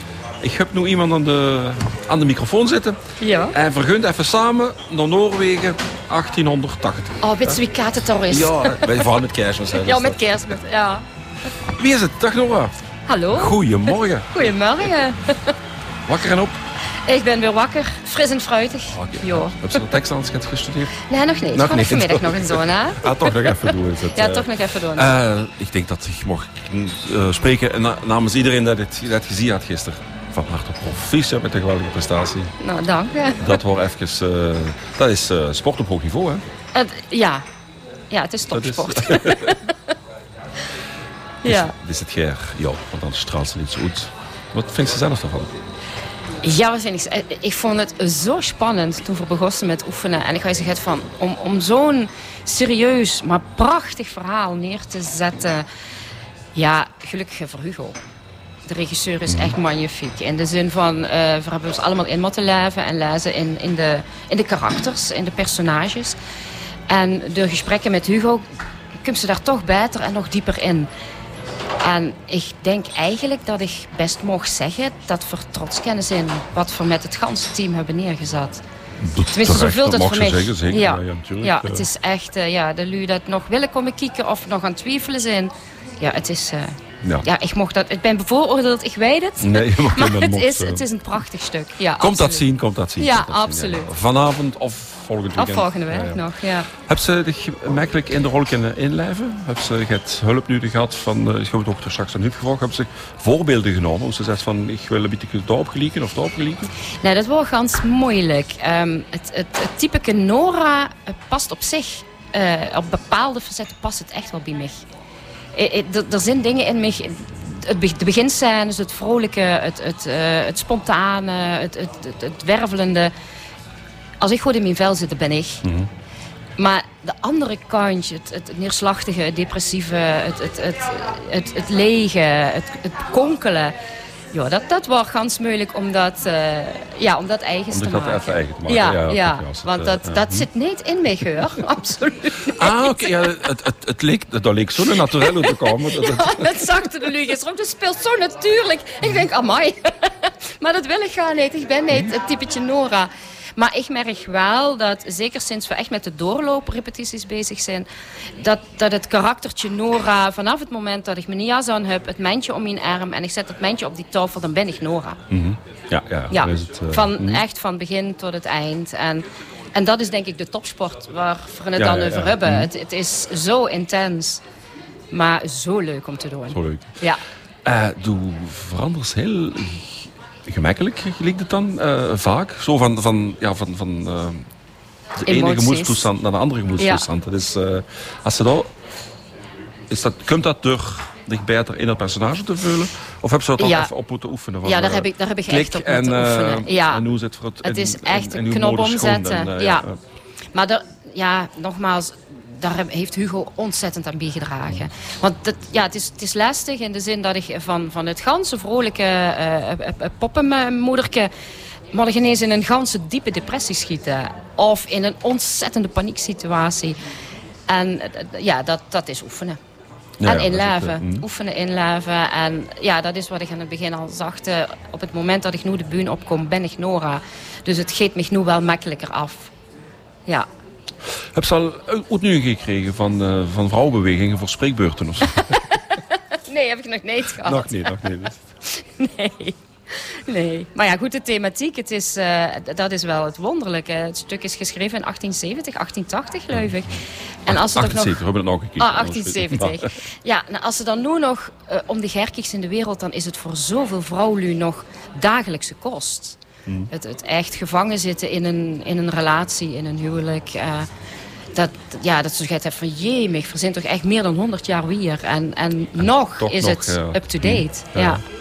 Ik heb nu iemand aan de, aan de microfoon zitten. Ja. En vergunt even samen naar Noorwegen 1880. Oh, weet je wie Kaat het daar is? Ja, wij vooral met kerstmis. hè, dus Ja, dat- met kerstmis. Ja. Wie is het? Dag Nora. Hallo, Goedemorgen. goedemorgen. Wakker en op. Ik ben weer wakker, fris en fruitig. Oké. Ja. Heb ze de tekst aan het gestudeerd? Nee, nog niet. Nog Gewoon niet. vanmiddag nog een zo, hè? Ah, toch nog even doen. is het, Ja, eh. toch nog even doen. Eh, ik denk dat ik mag eh, spreken na- namens iedereen dat het, dat het gezien had gisteren. Van harte proficiat met de geweldige prestatie. Nou, dank. hè. Dat, wordt even, eh, dat is eh, sport op hoog niveau, hè? Het- ja. ja, het is Dat is- topsport. Is, Ja. is het geer? Ja, want dan straalt ze niet zo goed. Wat vindt ze zelf daarvan? Ja, wat vind ik. ze- Eh, Ik vond het zo spannend toen we begonnen met oefenen. En ik had gezegd van, om, om zo'n serieus, maar prachtig verhaal neer te zetten. Ja, gelukkig voor Hugo. De regisseur is echt magnifiek. In de zin van, eh, we hebben ons allemaal in moeten leven en lezen in, in, de, in de karakters, in de personages. En door gesprekken met Hugo komt ze daar toch beter en nog dieper in. En ik denk eigenlijk dat ik best mocht zeggen dat we trots kunnen zijn wat we met het ganse team hebben neergezet. Tenminste, zoveel dat mag voor ze mij. zeggen, zeker. Ja, Ja, ja, natuurlijk, ja, eh. het is echt, eh, ja, de lui dat nog willen komen kieken of nog aan het twijfelen zijn. Ja, het is, eh, Ja. ja, ik mocht dat, ik ben bevooroordeeld, ik weet het. Nee, je mag maar dat het mocht, is, eh. het is een prachtig stuk. Ja, Komt dat absoluut. zien, komt dat zien. Ja, komt dat zien, absoluut. Vanavond of volgend Of weekend? volgende Ja, week ja. nog, ja. Heb ze zich gemakkelijk in de rol kunnen inlijven? Heb ze het hulp nu gehad van uh, schoondochter straks aan het gevraagd? Hebben ze voorbeelden genomen? Hoe ze zegt van, ik wil een beetje daarop gelieken of daarop gelieken? Nee, dat wordt ganz moeilijk. Ehm, het, het, het typeke Nora eh, past op zich. eh, op bepaalde facetten past het echt wel bij mij. Eh, eh, d- Er zijn dingen in mij. Het, be- de beginscènes, het vrolijke, het, het, eh, het spontane, het, het, het, het wervelende. Als ik goed in mijn vel zit, dan ben ik. Mhm. Maar de andere kant, het, het neerslachtige, het depressieve, het, het, het, het, het lege, het, het konkelen. Ja, dat, dat was gans moeilijk om dat, eh, ja, om dat eigen Om te dat maken. even eigen te maken, Ja, ja, ja, oké, als het, want dat, eh, dat hm. zit niet in mij, geur. Absoluut. Ah, oké. ja, het, het, het leek, dat leek zo natuurlijk te komen. Dat, dat- dat zag de Lu gisteren ook. Dat speelt zo natuurlijk. Ik denk, amai. maar dat wil ik gaan niet. Ik ben niet het typetje Nora. Maar ik merk wel dat, zeker sinds we echt met de doorlooprepetities bezig zijn... dat, dat het karaktertje Nora, vanaf het moment dat ik mijn jas aan heb... het mandje om mijn arm en ik zet dat mandje op die tafel, dan ben ik Nora. ja, ja. Ja, dan is het, eh, van, echt van begin tot het eind. En, en dat is denk ik de topsport waar we het Ja, ja, dan Mm. ja. over hebben. Het, het is zo intens, maar zo leuk om te doen. Zo leuk. Ja. Eh, doe veranders heel g- gemakkelijk, lijkt het dan, eh, vaak. Zo van, van, ja, van, van eh, de ene Emoties. gemoedstoestand naar de andere gemoedstoestand. Dat is, eh, als ze dat, is dat, komt dat door zich beter in dat personage te vullen? Of heb ze dat ook Ja. even op moeten oefenen? Van, Ja, daar eh, heb ik- daar heb ik klik echt op en, moeten eh, oefenen. Ja. En hoe zit voor het, Het in- is in- echt in een uw knop modus schoon omzetten. dan, eh, ja. eh. Maar daar- ja, nogmaals, daar heb- heeft Hugo ontzettend aan bijgedragen. Want dat, ja, het, is, het is lastig in de zin dat ik van, van het ganse vrolijke eh, eh, eh, poppenmoederke... maar ineens in een ganse diepe depressie schieten. Of in een ontzettende panieksituatie. En eh, eh, ja, dat, dat is oefenen. Ja, en ja, dat is het, inleven. eh, mm. Oefenen inleven. En ja, dat is wat ik aan het begin al zag. eh, Op het moment dat ik nu de buun opkom, ben ik Nora. Dus het geeft me nu wel makkelijker af. Ja. Heb ze al eh, nu gekregen van, eh, van vrouwenbewegingen voor spreekbeurten of zo? Nee, heb ik nog niet gehad. nog niet, nog niet. Nee. Nee. Maar ja, goed, de thematiek, het is, eh, d- dat is wel het wonderlijke. Het stuk is geschreven in 1870, 1880, geloof ik. En als er toch 78, nog... we hebben het nog gekeken. Ah, 1870. Ja, nou, als ze dan nu nog eh, om de gerkigs in de wereld... dan is het voor zoveel vrouwen nog dagelijkse kost. Hmm. Het, het echt gevangen zitten in een, in een relatie, in een huwelijk... eh, dat, ja, dat ze zoiets hebben van... jemig, er zijn toch echt meer dan 100 jaar weer. En, en, nog toch is nog, het ja. Hmm. up-to-date. Ja. ja.